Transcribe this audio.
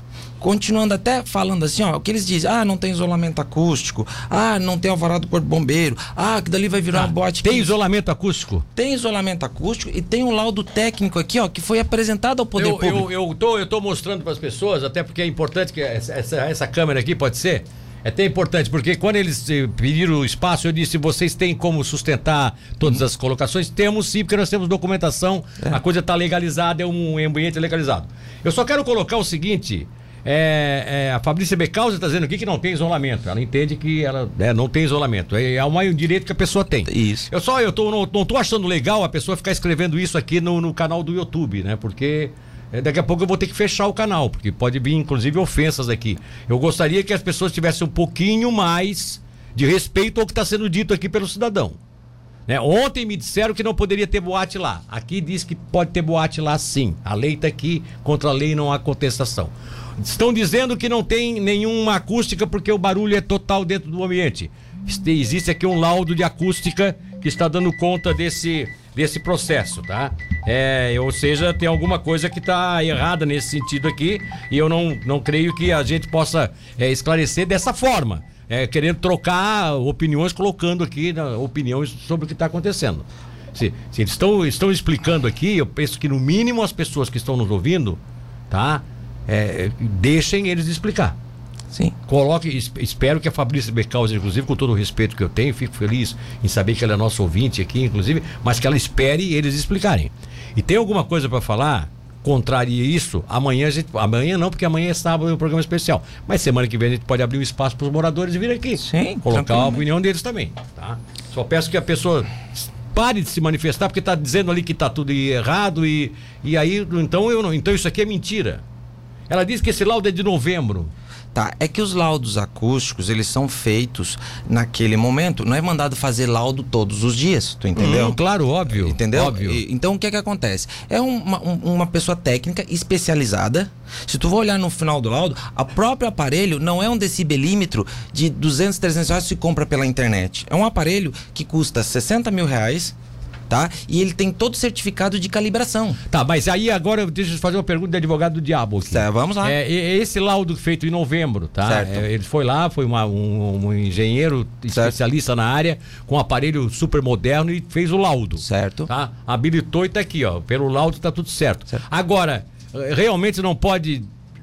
continuando até falando assim, ó, o que eles dizem, ah, não tem isolamento acústico, ah, não tem alvará do corpo bombeiro, ah, que dali vai virar ah, uma boate. Tem isolamento acústico? Tem isolamento acústico e tem um laudo técnico aqui, ó, que foi apresentado ao poder eu, público. Eu, eu, tô, eu tô mostrando para as pessoas, até porque é importante que essa, essa, essa câmera aqui pode ser é até importante, porque quando eles eh, pediram o espaço, eu disse: vocês têm como sustentar todas as colocações? Temos sim, porque nós temos documentação, é. a coisa está legalizada, é um ambiente legalizado. Eu só quero colocar o seguinte: é, é, a Fabrícia Becausa está dizendo aqui que não tem isolamento. Ela entende que ela é, não tem isolamento. É, é um direito que a pessoa tem. Isso. Eu só eu tô, não, não tô achando legal a pessoa ficar escrevendo isso aqui no, no canal do YouTube, né? Porque é, daqui a pouco eu vou ter que fechar o canal, porque pode vir inclusive ofensas aqui. Eu gostaria que as pessoas tivessem um pouquinho mais de respeito ao que está sendo dito aqui pelo cidadão. Né? Ontem me disseram que não poderia ter boate lá. Aqui diz que pode ter boate lá sim. A lei está aqui, contra a lei não há contestação. Estão dizendo que não tem nenhuma acústica porque o barulho é total dentro do ambiente. Existe aqui um laudo de acústica que está dando conta desse desse processo, tá? É, ou seja, tem alguma coisa que está errada nesse sentido aqui e eu não, não creio que a gente possa é, esclarecer dessa forma. É, querendo trocar opiniões, colocando aqui né, opiniões sobre o que está acontecendo. Se, se eles estão, estão explicando aqui, eu penso que no mínimo as pessoas que estão nos ouvindo, tá? É, deixem eles explicar. Sim. Coloque, espero que a Fabrícia Becausa, inclusive, com todo o respeito que eu tenho, fico feliz em saber que ela é nosso ouvinte aqui, inclusive, mas que ela espere eles explicarem. E tem alguma coisa para falar contraria isso, amanhã a gente. Amanhã não, porque amanhã é sábado é um programa especial. Mas semana que vem a gente pode abrir um espaço para os moradores vir aqui. Sim. Colocar a opinião deles também. Tá? Só peço que a pessoa pare de se manifestar, porque está dizendo ali que está tudo errado e, e aí, então, eu não, então isso aqui é mentira. Ela diz que esse laudo é de novembro. Tá, é que os laudos acústicos, eles são feitos naquele momento. Não é mandado fazer laudo todos os dias, tu entendeu? Hum, claro, óbvio. Entendeu? Óbvio. E, então o que é que acontece? É uma, uma pessoa técnica especializada. Se tu for olhar no final do laudo, o próprio aparelho não é um decibelímetro de 200, 300 reais que se compra pela internet. É um aparelho que custa 60 mil reais tá? E ele tem todo o certificado de calibração. Tá, mas aí agora deixa eu fazer uma pergunta de advogado do diabo aqui. Certo, vamos lá. É, esse laudo feito em novembro, tá? Certo. É, ele foi lá, foi uma, um, um, engenheiro especialista certo. na área, com um aparelho super moderno e fez o laudo. Certo. Tá? Habilitou e tá aqui, ó. Pelo laudo tá tudo certo. certo. Agora, realmente não pode